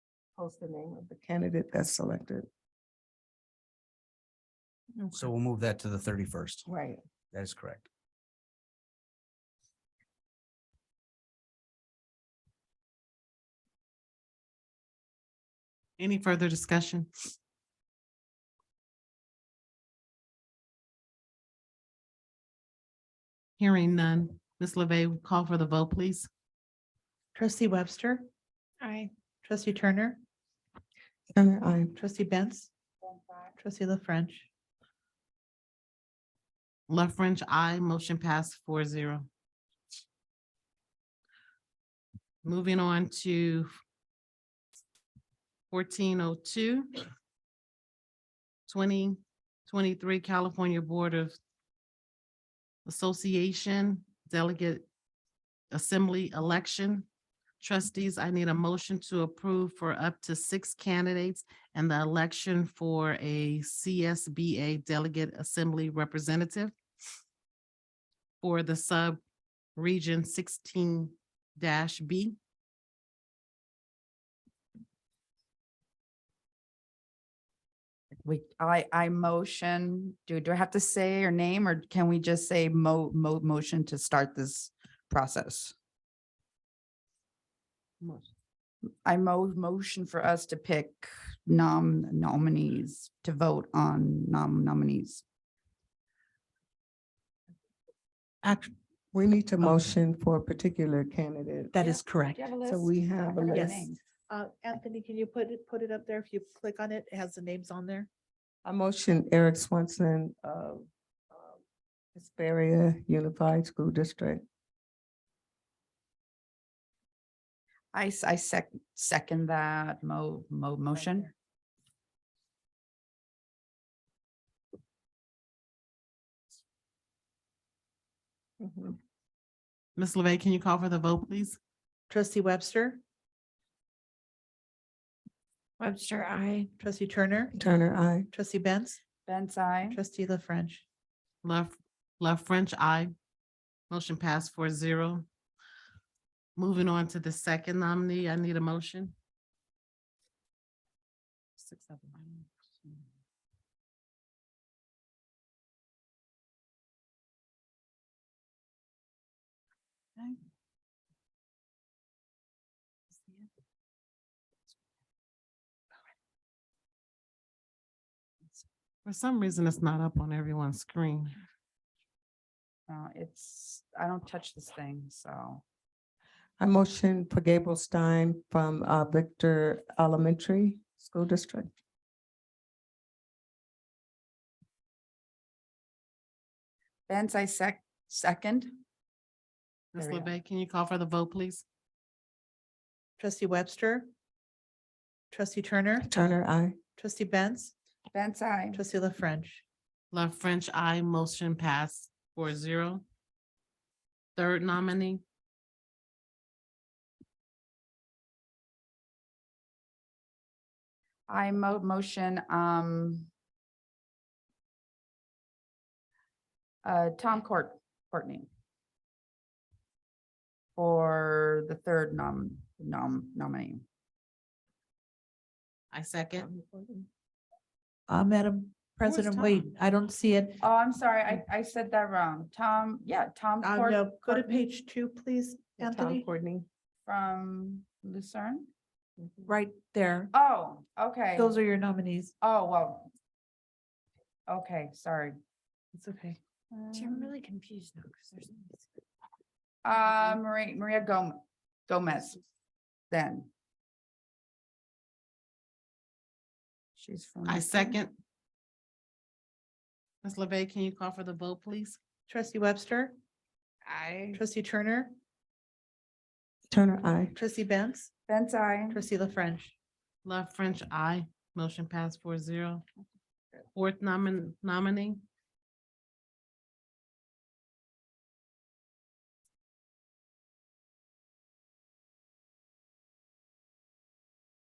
Post the name of the candidate that's selected. So we'll move that to the thirty-first. Right. That is correct. Any further discussion? Hearing none. Ms. LeVey, will call for the vote, please. Trustee Webster. Aye. Trustee Turner. Turner, I. Trustee Benz. Trustee La French. La French, I motion pass four zero. Moving on to fourteen oh two. Twenty twenty-three California Board of Association Delegate Assembly Election. Trustees, I need a motion to approve for up to six candidates and the election for a CSBA Delegate Assembly Representative for the sub-region sixteen B. We, I, I motion, do, do I have to say your name or can we just say mo, mo, motion to start this process? I mo, motion for us to pick nom, nominees, to vote on nom, nominees. We need to motion for a particular candidate. That is correct. So we have a Yes. list. names. Uh, Anthony, can you put it, put it up there? If you click on it, it has the names on there. I motion Eric Swenson of um, Hesperia Unified School District. I, s- I sec, second that mo, mo, motion. Mm-hmm. Ms. LeVey, can you call for the vote, please? Trustee Webster. Webster, I. Trustee Turner. Turner, I. Trustee Benz. Benz, I. Trustee La French. Love, Love French, I. Motion passed four zero. Moving on to the second nominee, I need a motion. Six of them. Okay. For some reason, it's not up on everyone's screen. Uh, it's, I don't touch this thing, so. I motion for Gabriel Stein from uh, Victor Elementary School District. Benz, I sec, second. Ms. There we go. LeVey, can you call for the vote, please? Trustee Webster. Trustee Turner. Turner, I. Trustee Benz. Benz, I. Trustee La French. Love French, I motion pass four zero. Third nominee, I mo- motion, um. Uh, Tom Court, Courtney. For the third nom, nom, nominee. I second. Uh, Madam Where's President, wait, Tom? I don't see it. Oh, I'm sorry, I, I said that wrong. Tom, yeah, Tom Uh, Court no, go to Courtney page two, please, Tom Anthony. Courtney. from Lucerne. Right there. Oh, okay. Those are your nominees. Oh, well. Okay, sorry. It's okay. See, I'm really confused now because there's. no music. Uh, Maria, Maria Gomez, Gomez, then. She's from. I Lucerne. second. Ms. LeVey, can you call for the vote, please? Trustee Webster, I. trustee Turner, Turner, I. trustee Benz, Benz, I. trustee La French. Love French, I motion pass four zero. Fourth nomin- nominee,